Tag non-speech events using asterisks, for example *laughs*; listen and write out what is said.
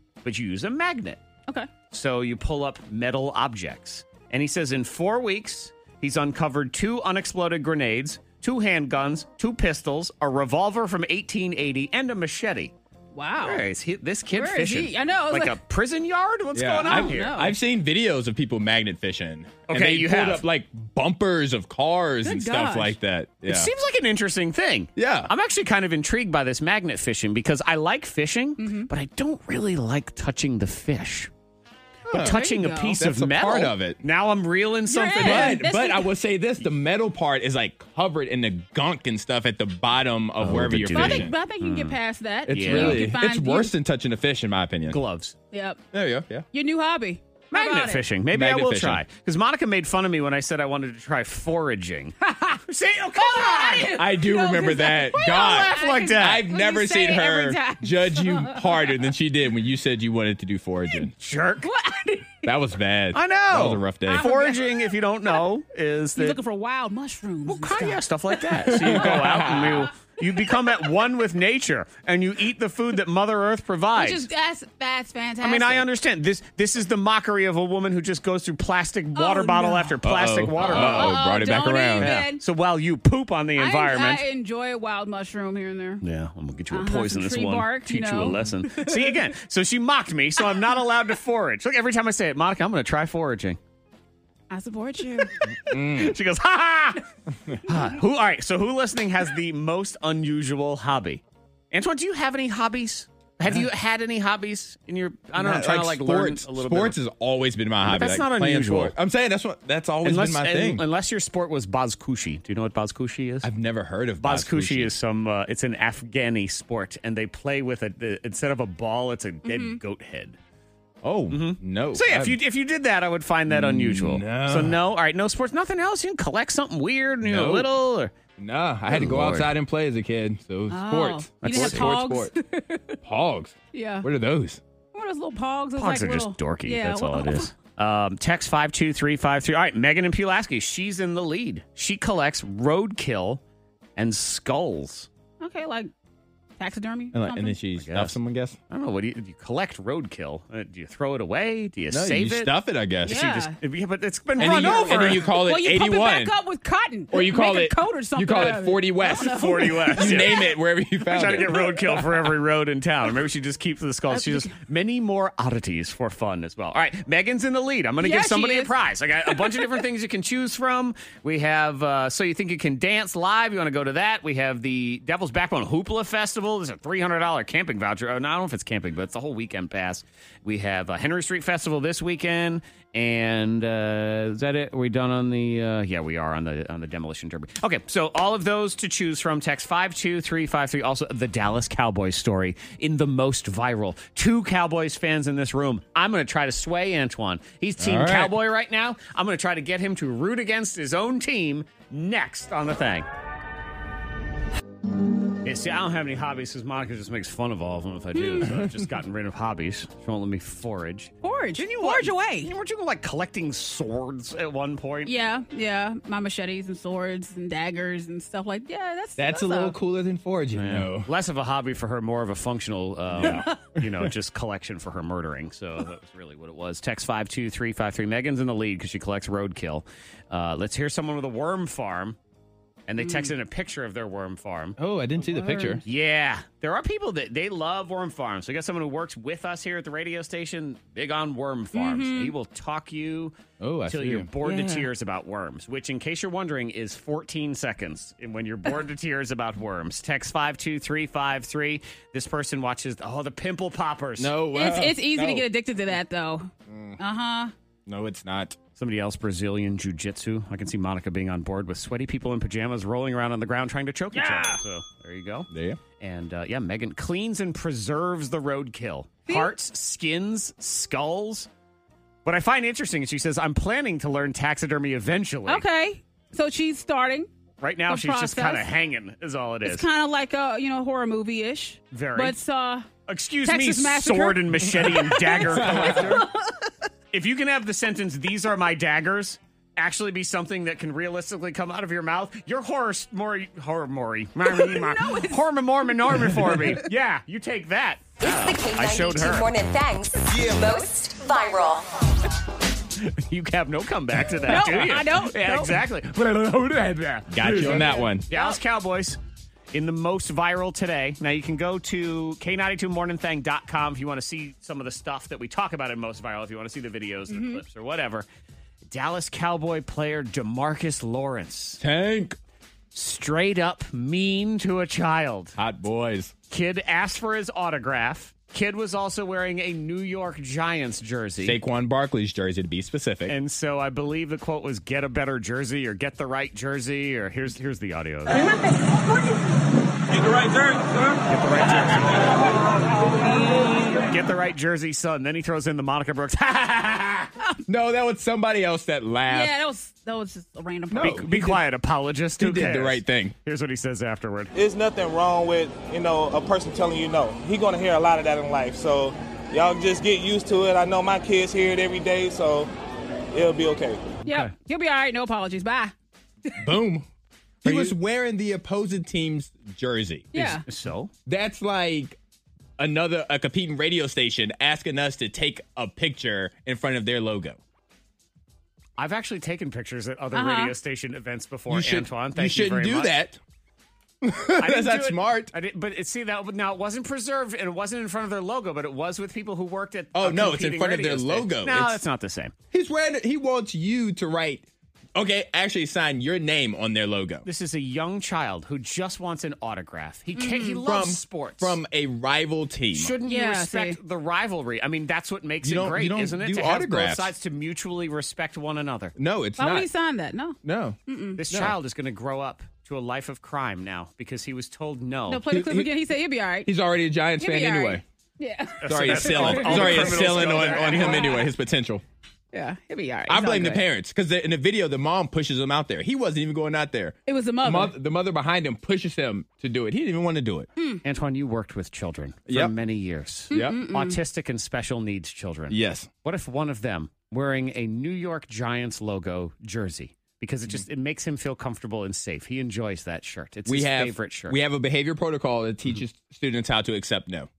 but you use a magnet. Okay. So you pull up metal objects. And he says in four weeks, he's uncovered two unexploded grenades, two handguns, two pistols, a revolver from 1880, and a machete. Wow. Where is he, this kid Where is fishing? he? I know, I was Like, like- a prison yard? What's Yeah, going on I've, here? know. I've seen videos of people magnet fishing. and Okay, they you pulled have. up like bumpers of cars Good and gosh. stuff like that. Yeah. It seems like an interesting thing. Yeah. I'm actually kind of intrigued by this magnet Mm-hmm. fishing because I like fishing, but I don't really like touching the fish. Oh, but touching a piece That's of a metal. part of it. Now I'm reeling something in. But, but I will say this: the metal part is like covered in the gunk and stuff at the bottom of wherever the you're dude. But I fishing. think, but I think you can Hmm. get past that. It's You really can find it's worse than touching a fish, in my opinion. Gloves. Yep. There you go. Yeah. Your new hobby. *laughs* How about Magnet it? fishing. Maybe Magnet I will fishing. try. Because Monica made fun of me when I said I wanted to try *laughs* foraging. *laughs* See, oh, come on! *laughs* I do remember that. Why y'all God, laugh like that? I've When never you say seen it every her time. *laughs* judge you harder than she did when you said you wanted to do foraging. Jerk. That was bad. I know. That was a rough day. Foraging, if you don't know, is You're that looking for wild mushrooms. and stuff. yeah, stuff like that. So you go out and you you become at one with nature and you eat the food that Mother Earth provides. Which is that's that's fantastic. I mean, I understand this. This is the mockery of a woman who just goes through plastic water Oh, bottle after plastic Uh-oh. water Uh-oh. bottle. Brought it back don't around. Yeah. even. So while you poop on the Oh, I- environment, I, enjoy a wild mushroom here and there. yeah, I'm gonna get you a Uh-huh, some poisonous tree one. bark, you teach you, know. a *laughs* lesson. See again. So she mocked me, so I'm not allowed to forage. Look, every time I say it, Monica, I'm gonna try foraging. I *laughs* support you. *laughs* She goes, ha ha! ha. Who? All right. So who listening has the most unusual hobby? Antoine, do you have any hobbies? Have you had any hobbies in your? I don't know. Not- Trying to like learn sports, a little sports bit. has always been my hobby. that's like, not playing unusual. sports. I'm saying that's what that's always unless, been my un- thing. unless your sport was bazkushi. Do you know what bazkushi is? I've never heard of Bazkushi Bazkushi. is some. Uh, it's an Afghani sport, and they play with a the, instead of a ball, it's a dead Mm-hmm. goat head. Oh no! So yeah, if you if you did that, I would find that unusual. No. So no, all right, no sports, nothing else. You can collect something weird, you know, No. little. Or, Nah, I had to Good go Lord. outside and play as a kid. So Oh, sports, you didn't sports, have sports, sports. Pogs. yeah. What are those? What are those little pogs? Those Pogs like are little, just dorky. Yeah, That's well- all it *laughs* is. Um, text 52353. All right, Megan and Pulaski, she's in the lead. She collects roadkill and skulls. Okay, like taxidermy. And, like, and then something? she guess. stuffs them. I guess. I don't know. What do you, do you collect roadkill? Uh, Do you throw it away? Do you No, save you it? stuff it. I guess. She just, yeah, but it's been And run then you- over. *laughs* and then you call it well, you pump it 81. back up with cotton, Or you call Make it a coat or something. You call out it of 40 *laughs* West. 40 West. You yeah. name it wherever you *laughs* found Try to it. get roadkill for every road in town. Maybe she just keeps the skulls. She just many more oddities for fun as well. All right, Megan's in the lead. I'm going to Yeah, give she somebody a is. prize. I got a bunch of different things you can choose from. We have uh, so you think you can dance live. You want to go to that? We have the Devil's Backbone Hoopla Festival. There's a $300 camping voucher. Oh, no, I don't know if it's camping, but it's a whole weekend pass. We have a Henry Street Festival this weekend. And uh, is that it? Are we done on the? Uh, yeah, we are on the on the demolition derby. Okay, so all of those to choose from. Text five two three five three. Also, the Dallas Cowboys story in the most viral. Two Cowboys fans in this room. I'm going to try to sway Antoine. He's team All right. Cowboy right now. I'm going to try to get him to root against his own team next on the thing. Yeah, see, I don't have any hobbies because Monica just makes fun of all of them if I do. so I've just gotten rid of hobbies. She won't let me forage. Forge. Didn't you forge like- away. Weren't you like collecting swords at one point? Yeah, yeah. My machetes and swords and daggers and stuff like yeah. That's That's a little cooler than foraging. No. Less of a hobby for her, more of a functional, um, you know, just collection for her murdering. So that was really what it was. Text 52353. Megan's in the lead because she collects roadkill. Uh, let's hear someone with a worm farm. And they text in a picture of their worm farm. Oh, I didn't see the picture. Yeah, there are people that they love worm farms. We got someone who works with us here at the radio station, big on worm farms. He will talk you Mm-hmm. Oh, I until see. you're bored Yeah. to tears about worms, which, in case you're wondering, is 14 seconds. And when you're bored to tears about worms, text 52353. This person watches, oh, the pimple poppers. No, wow. Mm. It's, it's easy to No. get addicted to that though. Uh huh. No, it's not. Somebody else, Brazilian Jiu Jitsu. I can see Monica being on board with sweaty people in pajamas rolling around on the ground trying to choke each other. So there you go. There. you go. And uh, yeah, Megan cleans and preserves the roadkill hearts, skins, skulls. What I find interesting is she says, I'm planning to learn taxidermy eventually. Okay. So she's starting. Right now, The she's just process. kind of hanging, is all it is. It's kind of like a you know horror movie ish. Very. But it's, uh, Excuse Texas me, Massacre. sword and machete and *laughs* dagger collector. if you can have the sentence, these are my daggers, actually be something that can realistically come out of your mouth, your horror mori horror mori. *laughs* Horror mormon norman for me. Yeah, you take that. It's the Ah, I showed K92 her. Morning Thanks most viral. You have no comeback to that, do No, you? I don't. Yeah, Nope. exactly. Got you on that one. Dallas Cowboys in the most viral today. Now you can go to K92morningthang.com if you want to see some of the stuff that we talk about in most viral, if you want to see the videos and Mm-hmm. the clips or whatever. Dallas Cowboy player Demarcus Lawrence Tank. straight up mean to a child. Hot boys. Kid asked for his autograph. Kid was also wearing a New York Giants jersey. Saquon Barkley's jersey, to be specific. And so I believe the quote was get a better jersey or get the right jersey or here's here's the audio. Get the right jersey, sir. Get the right jersey. Get the right jersey, son. Then he throws in the Monica Brooks. *laughs* Oh, no, that was somebody else that laughed. Yeah, that was that was just a random. be be quiet, apologist. Who he did the cares? right thing. Here's what he says afterward. There's nothing wrong with, you know, a person telling you no. He gonna hear a lot of that in life. So y'all just get used to it. I know my kids hear it every day, so it'll be okay. Yep, you'll be all right. No apologies. Bye. Boom. He was wearing the opposing team's jersey. Yeah. So that's like another a competing radio station asking us to take a picture in front of their logo. I've actually taken pictures at other Uh-huh. radio station events before, You should- Antoine. you Thank you, shouldn't very do much. that. *laughs* I didn't That's do it. smart. I didn't, but it, see that would- now it wasn't preserved and it wasn't in front of their logo, but it was with people who worked at. Oh a no, it's in competing front of radio their station. logo. No, it's, not the same. He's wearing it. He wants you to write. Okay, actually sign your name on their logo. This is a young child who just wants an autograph. He can, he Mm. loves From- sports. From a rival team. Shouldn't you respect the rivalry? I mean, that's what makes it You don't- great, you don't isn't it? do to have both autographs. sides to mutually respect one another. No, it's Why not. would he sign Hmm. that? No. Mm, No. This No. child is going to grow up to a life of crime now because he was told no. No, play the clip again. He said he'll be all right. He's already a Giants He'll fan be all anyway. right. *laughs* Yeah. Sorry, you're that's all- selling. all the Sorry, you're criminals selling go on, there on him anyway. anyway. His potential. Yeah, he'll be all right. I It's all blame the good. parents because in the video, the mom pushes him out there. He wasn't even going out there. It was the mother. the mother behind him pushes him to do it. He didn't even want to do it. Hmm. Antoine, you worked with children for Yep. many years. Mm-hmm. Yep. Hmm. Mm-mm-mm. Autistic and special needs children. Yes. What if one of them wearing a New York Giants logo jersey? Because it Mm. just it makes him feel comfortable and safe. He enjoys that shirt. It's his favorite shirt. We have a behavior protocol Hmm. that teaches students how to accept no.